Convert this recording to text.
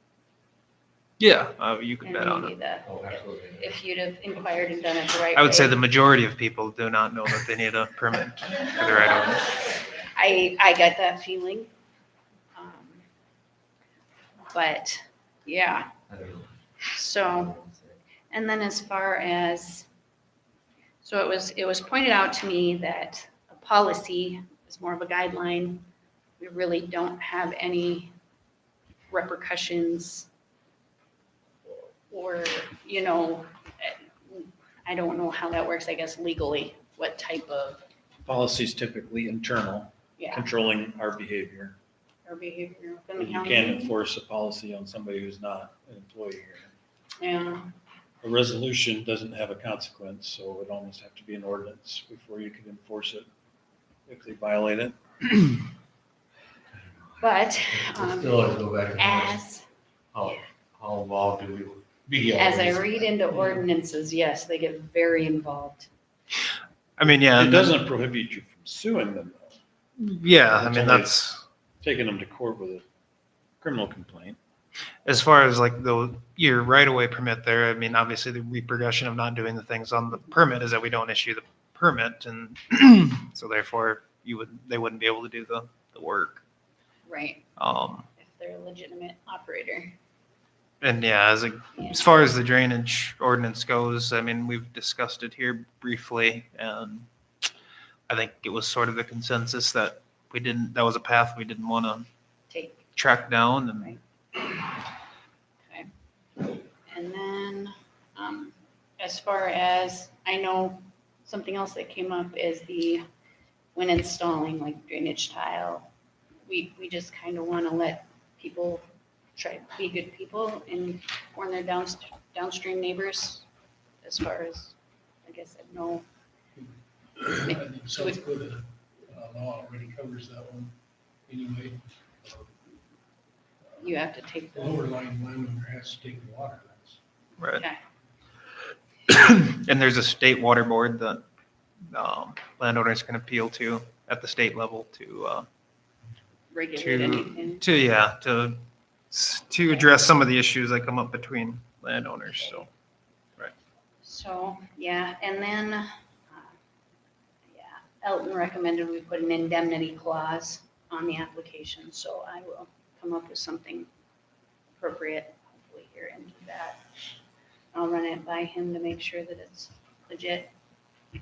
Yeah, uh, you could And bet on maybe it. the, Oh, absolutely. if you'd have inquired and done it the right way. I would say the majority of people do not know that they need a permit for the right of way. Um, I, I got that feeling. Um, But, yeah, I don't know. so, and then as far as, so it was, it was pointed out to me that a policy is more of a guideline. We really don't have any repercussions or, you know, I don't know how that works, I guess legally, what type of, Policy's typically internal, yeah, controlling our behavior. or behavior within the You county. can't enforce a policy on somebody who's not an employee here. Yeah, A resolution doesn't have a consequence, so it would almost have to be an ordinance before you could enforce it if they violate it. but, We um, Still have to go back and ask as, how, how involved do we be? as I read into ordinances, yes, they get very involved. I mean, yeah. It and then- doesn't prohibit you from suing them, though, Yeah, I It's mean, only- that's taking them to court with a criminal complaint. as far as like the your right away permit there. I mean, obviously the repercussion of not doing the things on the permit is that we don't issue the permit and so therefore you would, they wouldn't be able to do the, the work. Right. Um, If they're a legitimate operator. and yeah, as a, Yeah. as far as the drainage ordinance goes, I mean, we've discussed it here briefly and I think it was sort of the consensus that we didn't, that was a path we didn't want to Take, track down and Right. okay. And then, um, as far as, I know, something else that came up is the, when installing like drainage tile, we, we just kind of want to let people try, to be good people and warn their downst- downstream neighbors as far as, I guess, I know I think South Dakota uh, law already covers that one anyway. you have to take The the, lower line landowner has to take the water lines. Right. Okay. And there's a state water board that um, landowners can appeal to at the state level to, uh, regulate To- anything. to, yeah, to, s- to address some of the issues that come up between landowners, so. So, yeah, and then, uh, yeah, Elton recommended we put an indemnity clause on the application, so I will come up with something appropriate, hopefully here and do that. I'll run it by him to make sure that it's legit.